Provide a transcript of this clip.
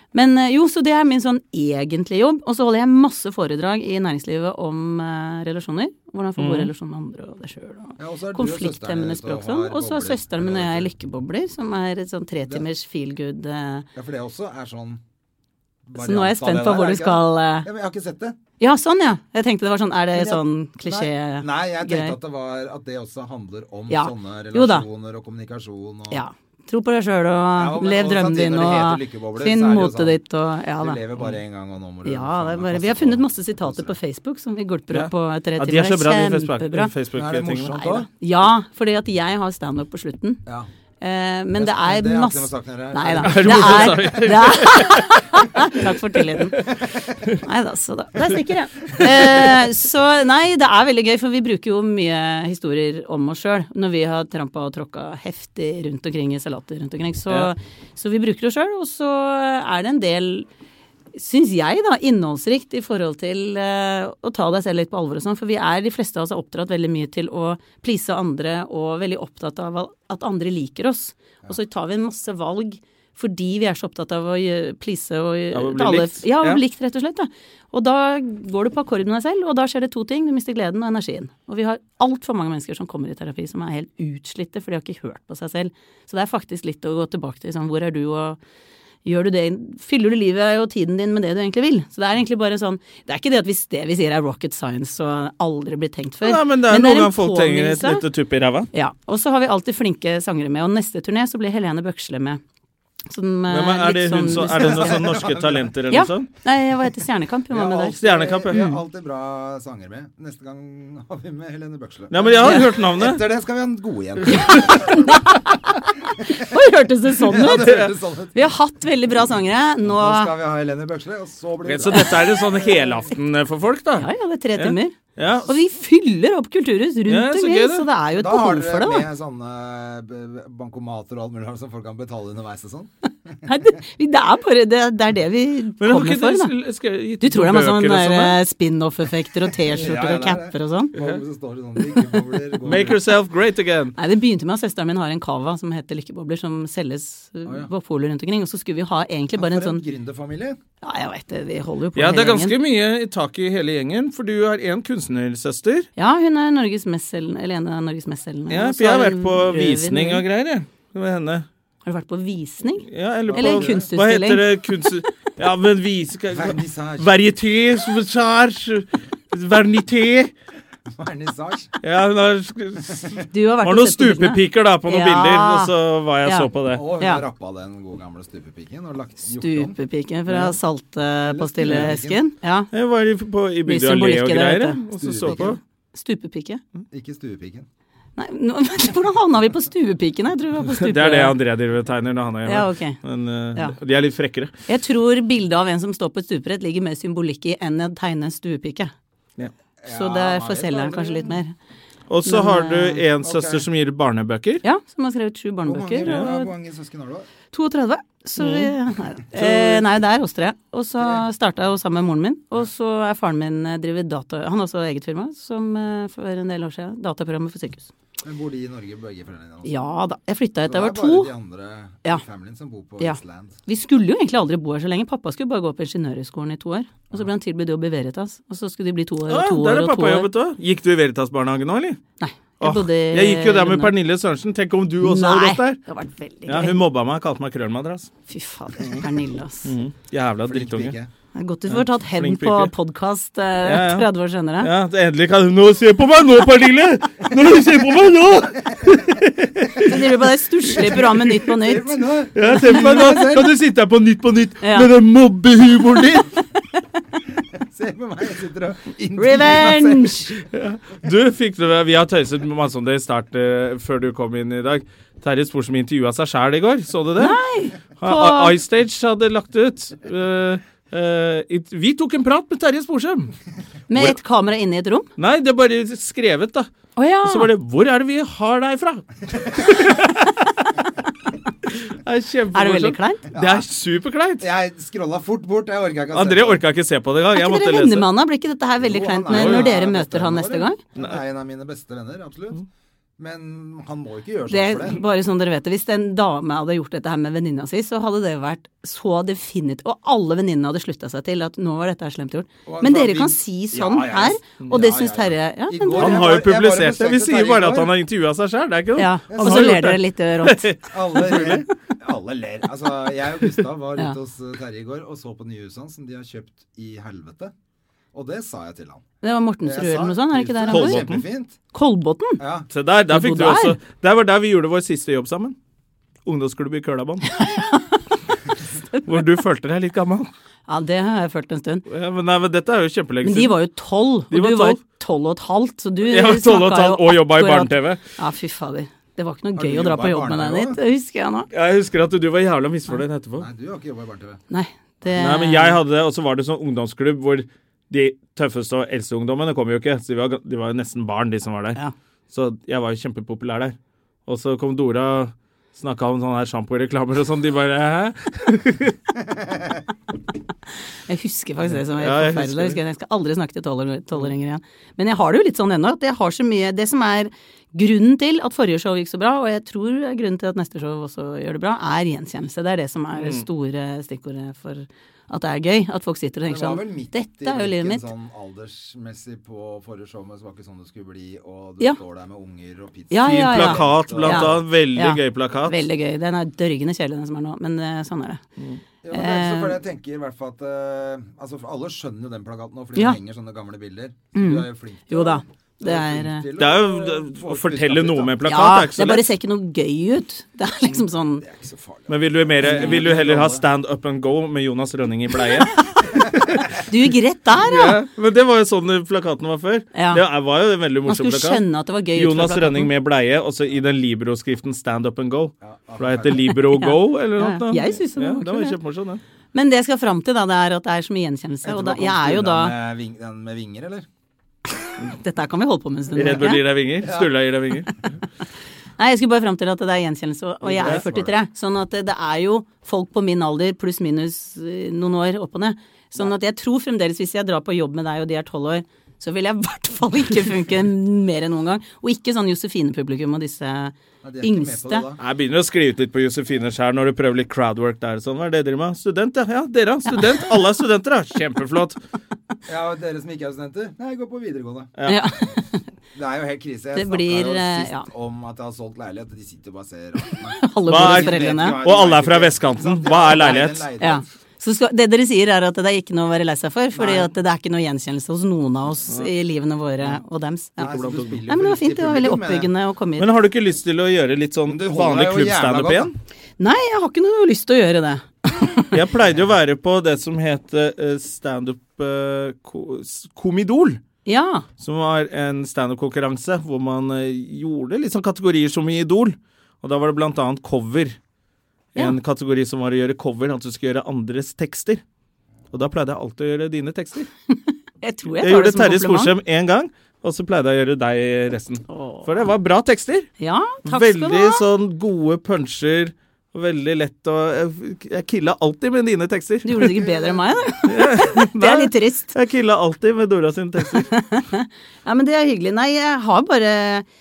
Men eh, jo, så det er min sånn egentlige jobb. Og så holder jeg masse foredrag i næringslivet om eh, relasjoner. Hvordan få god relasjon med andre og deg sjøl. og Mm. Ja, og så er du og søsteren Konflikthemmende deres språk og sånn. har Og så er bobler. søsteren min og jeg lykkebobler, som er et sånn tretimers feel good. eh, Ja, for det også er sånn Så nå er variant av jeg det spent på der, hvor er du ikke det? skal eh, Ja, men Jeg har ikke sett det. Ja, sånn ja. Jeg tenkte det var sånn Er det Men jeg- sånn Nei, klisjé? nei jeg tenkte greier. at det, var, at det også handler om Ja. sånne Jo da. relasjoner og kommunikasjon. Og, Ja. Tro på deg sjøl og- og men- lev og drømmen samtidig din når det heter og lykkebobler, finn så er det jo motet sånn, ditt og Ja Du da. lever bare én gang, og nå må du Ja, faen det meg er bare, passe vi har funnet på. masse sitater på Facebook som vi gulper opp på tre Ja, timer. de er så bra, de Kjempebra. Men Er det Facebook-tingene. morsomt òg? Ja, fordi at jeg har standup på slutten. Ja. Eh, men det Men er det har ikke noe med masse saken å gjøre. Nei da. Er det Det er, morsomt, det er Takk for tilliten. Nei da, så da. Da stikker jeg. Eh, så nei, det er veldig gøy, for vi bruker jo mye historier om oss sjøl når vi har trampa og tråkka heftig rundt omkring i salater rundt omkring. Så, Ja. så vi bruker oss sjøl, og så er det en del Syns jeg, da, innholdsrikt i forhold til eh, å ta deg selv litt på alvor og sånn. For vi er, de fleste av oss er oppdratt veldig mye til å please andre og veldig opptatt av at andre liker oss. Og så tar vi en masse valg fordi vi er så opptatt av å gjø- please og Ja, å bli til alle- likt. Ja, å Ja. bli likt, rett og slett. Da. Og da går du på akkord med deg selv, og da skjer det to ting. Du mister gleden og energien. Og vi har altfor mange mennesker som kommer i terapi som er helt utslitte, for de har ikke hørt på seg selv. Så det er faktisk litt å gå tilbake til sånn, hvor er du og Gjør du det, fyller du livet og tiden din med det du egentlig vil? Så det er egentlig bare sånn Det er ikke det at hvis det vi sier er rocket science og aldri blitt tenkt før. Nei, men det er noen en ganger folk trenger et påminnelse. lite tupp i ræva. Ja, og så har vi alltid flinke sangere med, og neste turné så blir Helene Bøksle med. Som, eh, Hvem er, er, det litt hun sånn- som, er det noen sånne norske talenter eller Ja. noe sånt? Nei, hva heter Stjernekamp? Hun Vi var har med der. alltid- Stjernekamp, ja. altså. Vi har alltid bra sanger med. Neste gang har vi med Helene Bøksle. Ja, men jeg har hørt navnet. Etter det skal vi ha en god igjen. Oi, hørtes det sånn Ja, ut? det høres sånn ut. Vi har hatt veldig bra sangere. Nå Nå skal vi ha Helene Bøksle, og så blir Ok, det Så bra. dette er en sånn helaften for folk, Ja, da? ja, det er tre timer. Ja. Og vi fyller opp kulturhus rundt Ja, så omkring, gøy, det. så det er jo et Da har behov dere for det. da. med sånne eh, b- bankomater og alt mulig rart som folk kan betale underveis og sånn. Nei, det, vi- det er bare det, det, er det vi Men har kommer ikke for, dere da. sk- skal- gitt Du tror det er masse bøker og sånn sånn, da? der, eh, spin-off-effekter og Ja, ja, T-skjorter og det er det. capper og sånn? Bobler så står det sånn drikkebobler, går- Make yourself great again. Nei, Det begynte med at søsteren min har en cava som heter Lykkebobler, som selges eh, Å, ja. på polet rundt omkring. Og så skulle vi ha egentlig bare For en en sånn gründerfamilie. Ja, jeg vet det, vi holder jo på Ja, det hele er ganske gjengen. mye i tak i hele gjengen, for du har én kunstnersøster. Ja, hun er Norges mestselgende, eller en av Norges mestselgende. Ja, Og så for jeg har er vært hun på rødvin- visning og greier, jeg. Med henne. Har du vært på visning? Ja, eller på Eller en Hva kunstutstilling. heter det? Kunst... Ja, men vise... Vernissage. Varieté, charge, vernité. Vernissage. Ja, hun har sk- Du har vært var og noen sett på bildene. stupepiker da, på noen Ja. bilder, og så var jeg og Ja. så på det. Og hun Ja. har rappa den gode gamle stupepiken og lagt gjort om. Stupepiken fra Saltpastillesken. Ja. Jeg var i- på, i Mye Bygdøy allé symbolikk og i det, vet greier, du. jeg, og så så på. Stupepike. Ikke stuepiken. Nei, nå, hvordan havna vi på stuepiken? Jeg tror vi var på stupe... Det er det André driver og tegner når han er hjemme. Ja, ok. Men eh, Ja. de er litt frekkere. Jeg tror bildet av en som står på et stupebrett ligger mer symbolikk i enn å tegne en stuepike. Ja. Så Ja, derfor nei, selger han det- kanskje litt mer. Og så Men, har du eh, en søster ok. som gir ut barnebøker. Ja, som har skrevet sju Hvor mange, Mm. barnebøker. ja, Og hvor mange søsken har du? da? 32. Så vi, nei, eh, nei, der hoster jeg. Og så starta jeg jo sammen med moren min. Og så er faren min eh, driver data... Han har også eget firma, som eh, for en del år siden. Dataprogrammet for sykehus. Men Bor de i Norge, begge foreldrene dine? også? Ja da. Jeg flytta Så hit da jeg var Det er to. bare de andre i Ja. familien som bor på Ja. Island. Vi skulle jo egentlig aldri bo her så lenge. Pappa skulle bare gå på ingeniørhøgskolen i to år. Og så ble han tilbudt jobb i Veritas. Og så skulle de bli to år Ja, og to der år har og to pappa år. jobbet òg. Gikk du i Veritas-barnehagen nå, eller? Nei. Åh, Jeg bodde i jeg gikk jo der med London. Pernille Sørensen. Tenk om du også hadde Nei, gått der. det har vært veldig Ja, gøy. Hun mobba meg og kalte meg krøllmadrass. Fy fader, Pernille, ass. Mm. Jævla Flink drittunge. pike. Det er godt du får tatt hevn flink på pike. podkast Ja, ja. 30 år senere. Ja, så endelig kan hun Nå se på meg nå, Pernille! Nå se på meg nå! Så driver du på det stusslige programmet Nytt på Nytt. Men nå- Ja, se på meg nå! Kan du sitte her på Nytt på Nytt Ja. med den mobbehumoren din? Se på meg, jeg sitter og intervjuer meg selv. Revenge! Du, fikk du Vi har tøyset masse om det i start eh, før du kom inn i dag. Terje Sporsem intervjua seg sjæl i går. Så du det? Nei! på- iStage hadde lagt ut eh, eh, it- Vi tok en prat med Terje Sporsem. Med et kamera inne i et rom. Nei, det er bare skrevet, da. Å ja! Og så var det 'Hvor er det vi har deg fra?' det er Er det veldig kjempemorsomt. kleint? Det er superkleint. Jeg scrolla fort bort, jeg orka ikke å se André på. orka ikke se på det engang. Er Jeg ikke måtte dere venner lese. med han da? Blir ikke dette her veldig Jo, kleint han er når, jo når en dere av møter han bestevennene neste våre. gang? Han er en av mine beste venner, absolutt. Men han må ikke gjøre Det, sånn for det. bare sånn dere vet det, Hvis en dame hadde gjort dette her med venninna si, så hadde det vært så definitivt Og alle venninnene hadde slutta seg til at nå var dette her slemt gjort. Og Men for dere vi- kan si sånn Ja, ja, her, og det ja, syns ja, ja. Terje ja, I går- men det- Han har Jeg jo var- jeg var publisert det. besøkte Vi sier Terje i bare at går. han har intervjua seg sjøl, det er ikke noe? ja. Jeg Og sa så jo ler det. dere litt eh, rått. Alle ler. Alle ler. Altså, jeg og Gustav var Ja. ute hos eh, Terje i går og så på nye husene som de har kjøpt i helvete. Og det sa jeg til han. Det var Jeg Mortensrud sa, eller noe sånt, er det ikke der han «Huset bor? er Kjempefint. Kolbotn? Ja. Se der, der fikk bodde du også Der var der vi gjorde vår siste jobb sammen. Ungdomsklubb i Kølabanen. Hvor du følte deg litt gammel. Ja, det har jeg følt en stund. Ja, men, nei, men dette er jo kjempelenge Men de var jo tolv, og De var du var jo 12. tolv og et halvt, så du Jeg var tolv og et snakka halvt og jobba i akkurat- barne-TV. Ja, fy fader. Det var ikke noe Har du gøy å dra jobbet på i jobb med deg barne-TV dit, det husker jeg nå. Jeg husker at du var jævla misfornøyd etterpå. Nei, du har ikke jobba i barne-TV. Nei, det Nei, men jeg hadde Og så var det sånn ungdomsklubb hvor de tøffeste og eldste ungdommene kom jo ikke. Så de var, de var jo nesten barn, de som var der. Ja. Så jeg var jo kjempepopulær der. Og så kom Dora snakka om sånne her sjamporeklamer og sånn. De bare Hæ? Jeg husker faktisk det som er Ja, jeg husker helt forferdelig. det. Jeg, husker, jeg skal aldri snakke til tolv- tolvåringer igjen. Men jeg har det jo litt sånn ennå. at jeg har så mye, Det som er grunnen til at forrige show gikk så bra, og jeg tror er grunnen til at neste show også gjør det bra, er gjenkjennelse. Det er det som er Mm. det store stikkordet for at det er gøy. At folk sitter og Det tenker var vel sånn midt Dette er jo hvilken livet mitt. sånn aldersmessig på forrige show, men det var ikke sånn det skulle bli, og du Ja. står der med unger og pizza. Ja, Fin ja, ja. plakat, blant Ja. annet. Veldig Ja. gøy plakat. Veldig gøy. Den er dørgende kjedelig, den som er nå, men eh, sånn er det. Ja, men det er Eh. ikke så farlig. jeg tenker i hvert fall at eh, altså, for Alle skjønner jo den plakaten nå, fordi Ja. Mm. det henger sånne gamle bilder. Du er jo flink til Jo å- da, du er det er, eh, flink til Det er å- jo få Å ut fortelle budskapet ditt, noe da. med plakat Ja, er ikke så det bare lett. ser ikke noe gøy ut. Det er liksom sånn Det er ikke så farlig. Men vil du, mer, vil du heller ha Stand Up and Go med Jonas Rønning i pleie? Du gikk rett der, ja! ja, men det var jo sånn plakaten var før. Ja. Det var jo en veldig Man morsom skulle plakat. skjønne at det var gøy. ut fra Jonas plakaten. Rønning med bleie, og så i den Libro-skriften Stand Up and Go. ja, For da heter Libro Go, eller Ja, noe ja. sånt. Jeg synes den var ja, det var kul, kjempemorsom, den. Men det jeg skal fram til, da, det er at det er så mye gjenkjennelse. Etterpå Og da, kom jeg er jo da Sturla med ving, Den med vinger, eller? Dette her kan vi holde på med en stund. Red Bull tenker gir jeg. deg vinger. Sturla gir deg vinger. Nei, jeg skulle bare fram til at det er gjenkjennelse, og- og jeg er jo Det er smart. 43. Sånn at det er jo folk på min alder pluss minus eh, noen år opp og ned. Sånn at jeg tror fremdeles hvis jeg drar på jobb med deg og de er tolv år, så vil jeg i hvert fall ikke funke mer enn noen gang. Og ikke sånn Josefine-publikum og disse de er ikke med på det, yngste. da. Jeg begynner å skrive ut litt på Josefine skjær når du prøver litt crowdwork der. Sånn, hva er det dere med? Student, ja. ja dere, ja. Student. Alle er studenter, da. Kjempeflott. Ja, og dere som ikke er studenter? Nei, jeg går på videregående. Ja. Det er jo helt krise. Jeg Det snakka blir, jo eh, sist ja. om at jeg har solgt leilighet, og de sitter jo bare og ser rart. på meg. Alle Hva er- foreldrene. Og alle er fra vestkanten. Hva er leilighet? Leilighet. Ja. Så skal, det dere sier er at det er ikke noe å være lei seg for, fordi at det er ikke noe gjenkjennelse hos noen av oss i livene våre og dems. Nei, Ja. så du spiller jo Nei, men det for var riktig fint. Det var veldig publikum, mener jeg. oppbyggende å komme hit. Men har du ikke lyst til å gjøre litt sånn Du holder vanlig deg jo jævla klubbstandup godt, igjen? Nei, jeg har ikke noe lyst til å gjøre det. Jeg pleide jo å være på det som het eh, standup eh, ko- s- Komidol. Ja. Som var en standup-konkurranse hvor man eh, gjorde litt sånn kategorier som i Idol. Og da var det blant annet cover. En kategori som var å gjøre cover, at du skulle gjøre andres tekster. Og da pleide jeg alltid å gjøre dine tekster. Jeg tror Jeg, jeg tar det gjorde som Terje kompliment. Sporsem én gang, og så pleide jeg å gjøre deg resten. For det var bra tekster. Ja, takk skal du Veldig ha. sånn gode puncher. og Veldig lett å Jeg, jeg killa alltid med dine tekster. Du gjorde det sikkert bedre enn meg, da. Det er litt trist. Jeg killa alltid med Dora sine tekster. Ja, men det er hyggelig. Nei, jeg har bare